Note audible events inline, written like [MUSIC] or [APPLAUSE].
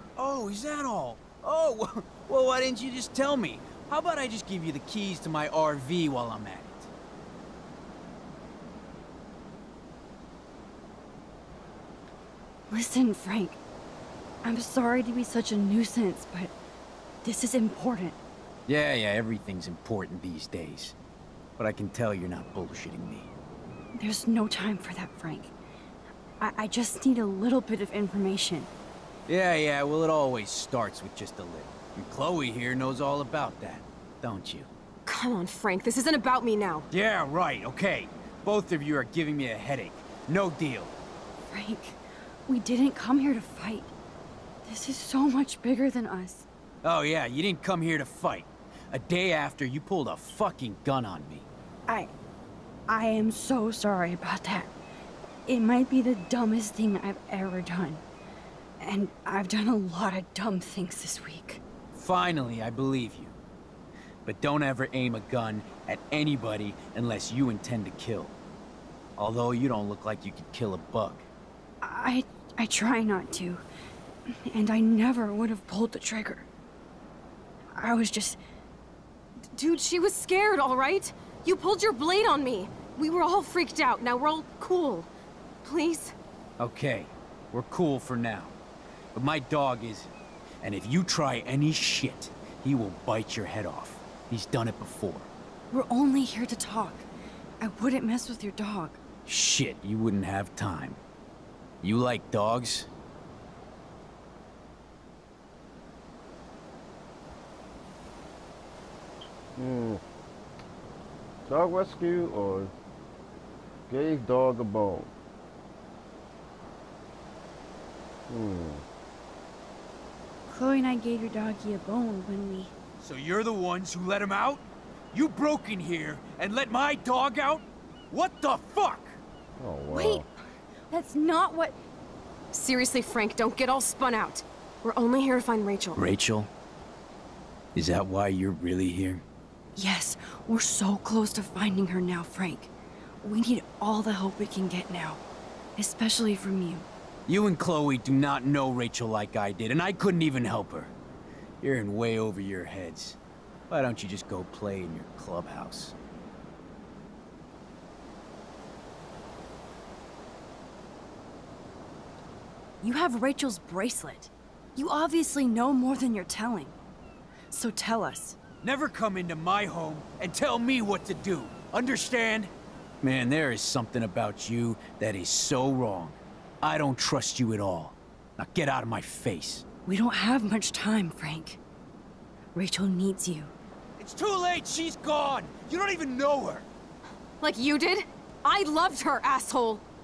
Oh, is that all? Oh, [LAUGHS] well, why didn't you just tell me? How about I just give you the keys to my RV while I'm at it? Listen, Frank. I'm sorry to be such a nuisance, but this is important. Yeah, yeah, everything's important these days. But I can tell you're not bullshitting me. There's no time for that, Frank. I, I just need a little bit of information. Yeah, yeah, well, it always starts with just a little. And Chloe here knows all about that, don't you? Come on, Frank. This isn't about me now. Yeah, right, okay. Both of you are giving me a headache. No deal. Frank, we didn't come here to fight. This is so much bigger than us. Oh yeah, you didn't come here to fight. A day after, you pulled a fucking gun on me. I... I am so sorry about that. It might be the dumbest thing I've ever done. And I've done a lot of dumb things this week. Finally, I believe you. But don't ever aim a gun at anybody unless you intend to kill. Although you don't look like you could kill a bug. I... I try not to. And I never would have pulled the trigger. I was just... Dude, she was scared, all right? You pulled your blade on me. We were all freaked out. Now we're all cool. Please? Okay, we're cool for now. But my dog isn't. And if you try any shit, he will bite your head off. He's done it before. We're only here to talk. I wouldn't mess with your dog. Shit, you wouldn't have time. You like dogs? Hmm. Dog rescue or gave dog a bone? Hmm. Chloe and I gave your doggy a bone when we... So you're the ones who let him out? You broke in here and let my dog out? What the fuck? Oh, wow. Wait, that's not what. Seriously, Frank, don't get all spun out. We're only here to find Rachel. Rachel? Is that why you're really here? Yes, we're so close to finding her now, Frank. We need all the help we can get now, especially from you. You and Chloe do not know Rachel like I did, and I couldn't even help her. You're in way over your heads. Why don't you just go play in your clubhouse? You have Rachel's bracelet. You obviously know more than you're telling. So tell us. Never come into my home and tell me what to do. Understand? Man, there is something about you that is so wrong. I don't trust you at all. Now get out of my face. We don't have much time, Frank. Rachel needs you. It's too late. She's gone. You don't even know her. Like you did? I loved her, asshole!